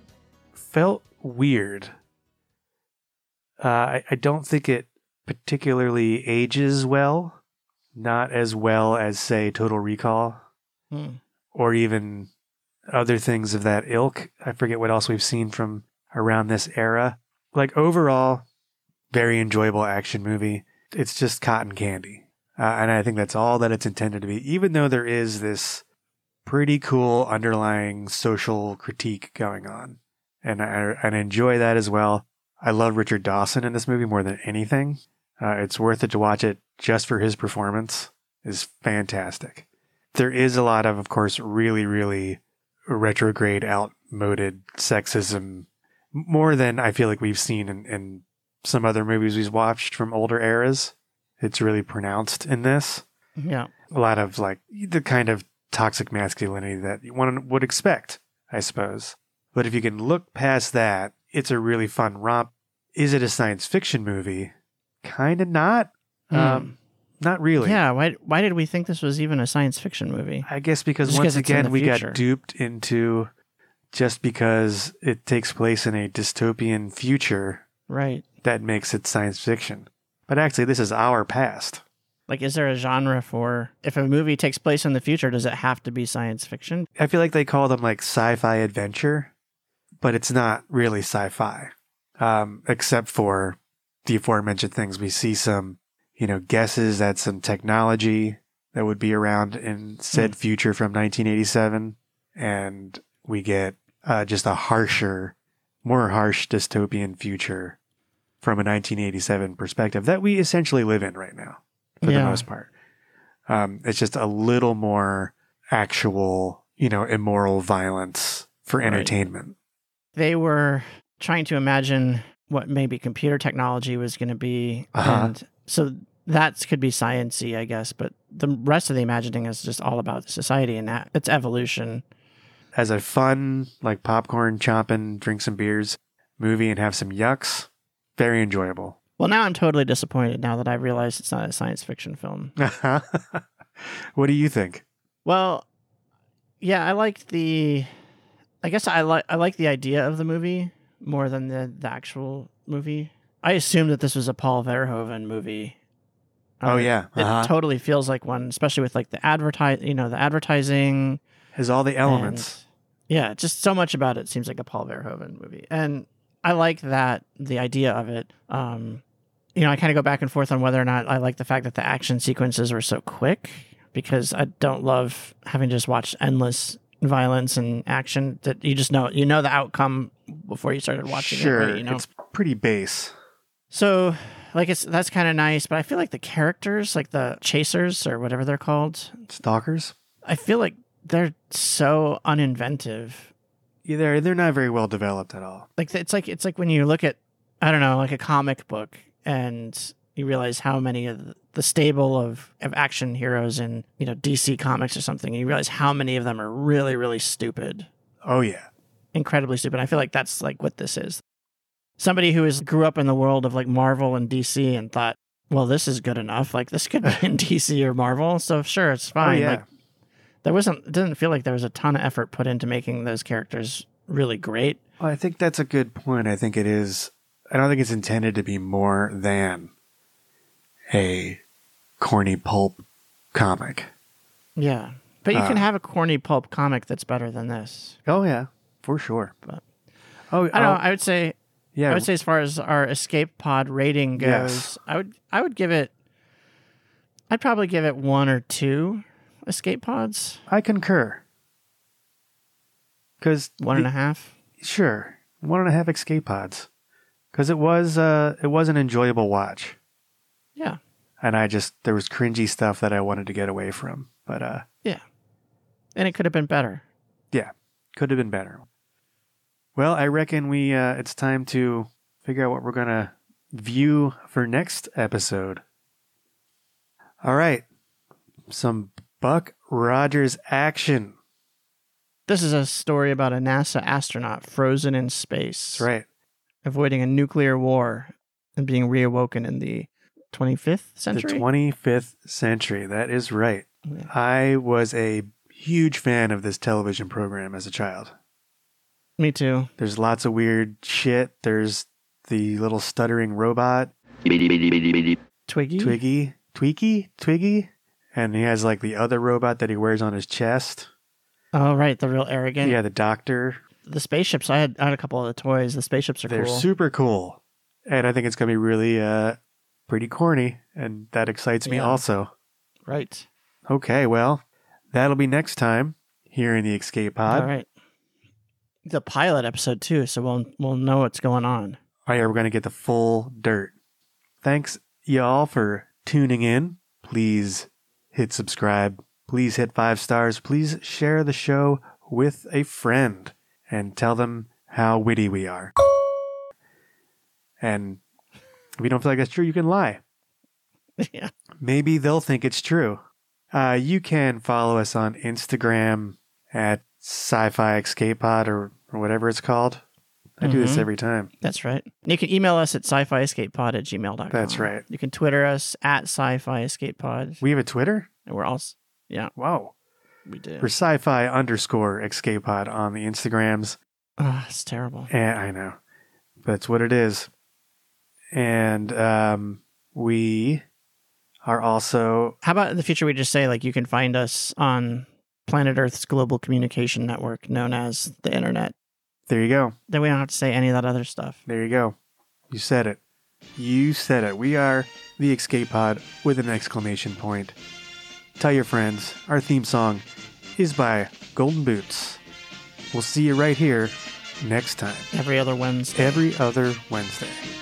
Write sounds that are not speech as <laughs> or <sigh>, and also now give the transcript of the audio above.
felt weird. Uh, I, I don't think it particularly ages well, not as well as, say, Total Recall Hmm. or even other things of that ilk. I forget what else we've seen from around this era. Like overall, very enjoyable action movie. It's just cotton candy. Uh, and I think that's all that it's intended to be, even though there is this pretty cool underlying social critique going on. And I, and I enjoy that as well. I love Richard Dawson in this movie more than anything. Uh, it's worth it to watch it just for his performance. is fantastic there is a lot of, of course, really, really retrograde, outmoded sexism, more than I feel like we've seen in, in some other movies we've watched from older eras. It's really pronounced in this. Yeah. A lot of like the kind of toxic masculinity that one would expect, I suppose. But if you can look past that, it's a really fun romp. Is it a science fiction movie? Kind of not. Um, not really. Hmm. Yeah. Why? Why did we think this was even a science fiction movie? I guess because Just once 'cause it's in again the we future. got duped into just because it takes place in a dystopian future Right. that makes it science fiction. But actually this is our past. Like, is there a genre for if a movie takes place in the future? Does it have to be science fiction? I feel like they call them like sci-fi adventure, but it's not really sci-fi. Um, except for the aforementioned things we see some, you know, guesses at some technology that would be around in said future from 1987 and we get uh, just a harsher, more harsh dystopian future from a 1987 perspective that we essentially live in right now for the Yeah. most part. Um, it's just a little more actual, you know, immoral violence for entertainment. They were trying to imagine what maybe computer technology was going to be, Uh-huh. and so that could be sciency, I guess. But the rest of the imagining is just all about society and that, its evolution. As a fun, like popcorn chomping, drink some beers movie and have some yucks, very enjoyable. <laughs> Well, now I'm totally disappointed now that I realize it's not a science fiction film. what do you think? Well, yeah, I liked the. I guess I like I like the idea of the movie more than the, the actual movie. I assumed that this was a Paul Verhoeven movie. Um, Oh, it- yeah. Uh-huh. it totally feels like one, especially with like the advertise. You know, the advertising Has all the Eh, elements. and- yeah, just so much about it seems like a Paul Verhoeven movie, and I like that the idea of it. Um, you know, I kind of go back and forth on whether or not I like the fact that the action sequences were so quick because I don't love having just watched endless violence and action that you just know you know the outcome before you started watching sure, it. right? You know, it's pretty base. so like it's that's kind of nice, but I feel like the characters, like the chasers or whatever they're called, Stalkers? I feel like they're so uninventive. Yeah, they're they're not very well developed at all. like it's like it's like when you look at I don't know like a comic book and you realize how many of the- the stable of, of action heroes in you know DC comics or something and you realize how many of them are really really stupid Oh yeah. incredibly stupid I feel like that's like what this is somebody who is grew up in the world of like Marvel and DC and thought well this is good enough like this could be in <laughs> DC or Marvel so sure it's fine yeah. like there wasn't it didn't feel like there was a ton of effort put into making those characters really great Well, I think that's a good point. I think it is. I don't think it's intended to be more than a corny pulp comic. Yeah. But you can Uh, have a corny pulp comic that's better than this. Oh yeah, for sure. But oh, I don't oh, know. I would say Yeah. I would say as far as our escape pod rating goes, Yes. I would I would give it I'd probably give it one or two escape pods. I concur. Because One and a half. Sure, one and a half escape pods. Because it was uh, it was an enjoyable watch, Yeah. and I just there was cringy stuff that I wanted to get away from, but uh, Yeah. And it could have been better. yeah, could have been better. Well, I reckon we uh, it's time to figure out what we're gonna view for next episode. All right, some Buck Rogers action. This is a story about a NASA astronaut frozen in space. That's right. Avoiding a nuclear war and being reawoken in the 25th century. The 25th century. That is right. I was a huge fan of this television program as a child. Me too. There's lots of weird shit. There's the little stuttering robot. Twiggy. Twiggy. Tweaky? Twiggy? And he has like the other robot that he wears on his chest. Oh, right. The real arrogant. Yeah, the doctor. The spaceships. I had, I had a couple of the toys. The spaceships are They're cool. super cool. And I think it's going to be really uh, pretty corny. And that excites me Yeah. also. Right. Okay, well, that'll be next time here in the Escape Pod. All right. The pilot episode too, so we'll we'll know what's going on. <laughs> All right, we're going to get the full dirt. Thanks, y'all, for tuning in. Please hit subscribe. Please hit five stars. Please share the show with a friend and tell them how witty we are. And if you don't feel like that's true, you can lie. Yeah. Maybe they'll think it's true. Uh, you can follow us on Instagram at Sci Fi Escape Pod or, or whatever it's called. I do this Mhm. every time. That's right. You can email us at sci-fi escape pod at gmail.com. That's right. You can Twitter us at sci-fi escape pod. We have a Twitter? And we're also yeah. Wow. We do. for sci-fi underscore escape pod on the Instagrams. Ah, it's terrible. And I know. That's what it is. And um, we are also How about in the future we just say like you can find us on planet Earth's global communication network known as the internet. there you go. Then we don't have to say any of that other stuff. There you go. You said it. You said it. We are the escape pod with an exclamation point. Tell your friends. Our theme song is by Golden Boots. We'll see you right here next time. Every other Wednesday. Every other Wednesday.